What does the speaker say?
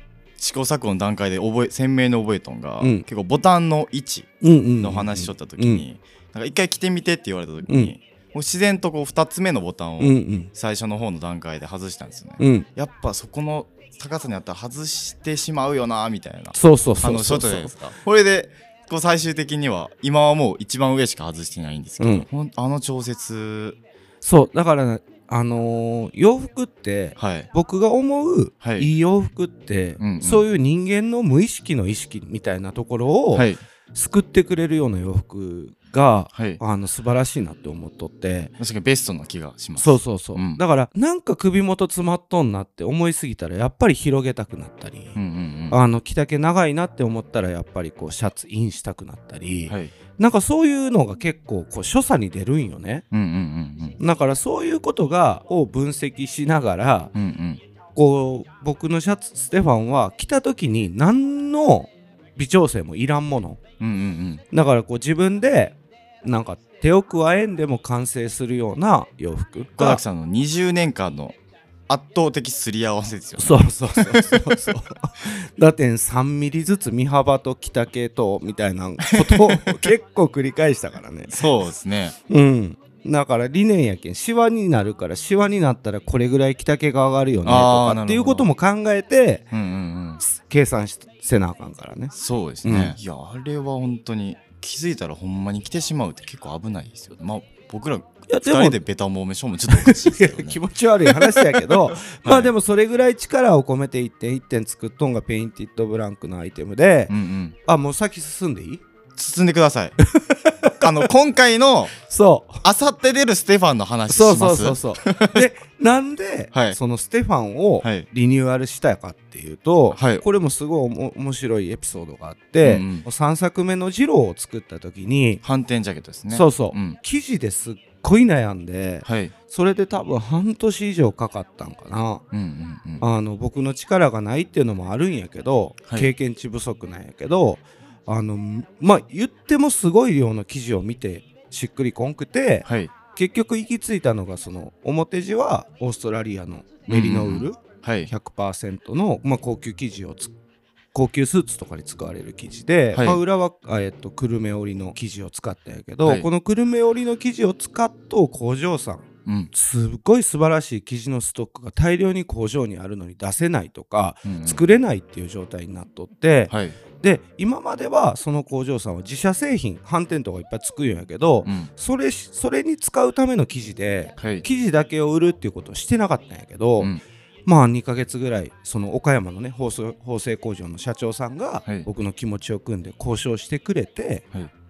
試行錯誤の段階で覚え鮮明に覚えとんが、うん結構ボタンの位置うんうんうんの話しとった時に、なんか一回着てみてって言われた時に、うんもう自然とこう2つ目のボタンうんうをん最初の方の段階で外したんですよね、うんやっぱそこの高さにあったら外してしまうよなみたいなそうそうそう話そしとうったじゃそないうですかこれでこう最終的には今はもう一番上しか外してないんですけど、うんほんあの調節そうだからね、あのー洋服ってはい僕が思うはいいい洋服って、うんうんそういう人間の無意識の意識みたいなところをはい救ってくれるような洋服が、はいあの素晴らしいなって思っとって。確かにベストな気がしますそうそうそう、うんだからなんか首元詰まっとんなって思いすぎたらやっぱり広げたくなったり、うんうんうんあの着丈長いなって思ったらやっぱりこうシャツインしたくなったり、はいなんかそういうのが結構こう所作に出るんよねうんうんだからそういうことがを分析しながらうんうんうんこう僕のシャツステファンは着た時に何の微調整もいらんものうんうんうんだからこう自分でなんか手を加えんでも完成するような洋服小が崎さんの20年間の圧倒的すり合わせですよねそうそうそうそうそう だって3ミリずつ身幅と着丈とみたい なことを結構繰り返したからねそうですねうんだから理念やけんシワになるからシワになったらこれぐらい着丈が上がるよねとあーなるほかどっていうことも考えてうんうんうん計算しせなあかんからねそうですね、ういやあれは本当に気づいたらほんまに来てしまうって結構危ないですよねまあ僕らいや2でも人でベタもめしょもちょっとおかしいですよね 気持ち悪い話やけど、ま はあいでもそれぐらい力を込めて一点一点作っとんがペインティッドブランクのアイテムで、うんうんあもう先進んでいい包んでください あの今回のそうあさって出るステファンの話しそうますそうそうそう。で、なんで、はいそのステファンをはいリニューアルしたかっていうと、はいこれもすごいおも面白いエピソードがあって、うんうん3作目のジローを作った時に、反転ジャケットですねそうそう、ん生地ですっごい悩んで、はいそれで多分半年以上かかったんかな。うんうんうんあの僕の力がないっていうのもあるんやけど、はい経験値不足なんやけどあのまあ言ってもすごい量の生地を見てしっくりこんくて、はい結局行き着いたのがその表地はオーストラリアのメリノウールはい100%の、まあ、高級生地をつ高級スーツとかに使われる生地で、はいまあ、裏は、あえっと、久留米織の生地を使ったんやけど、はいこの久留米織の生地を使っとう工場さんうんすっごい素晴らしい生地のストックが大量に工場にあるのに出せないとかうんうん作れないっていう状態になっとって、はいで今まではその工場さんは自社製品反転とかいっぱい作るんやけど、うんそれしそれに使うための生地ではい生地だけを売るっていうことをしてなかったんやけど、うんまあ2ヶ月ぐらいその岡山のね縫製縫製工場の社長さんがはい僕の気持ちを組んで交渉してくれて、はい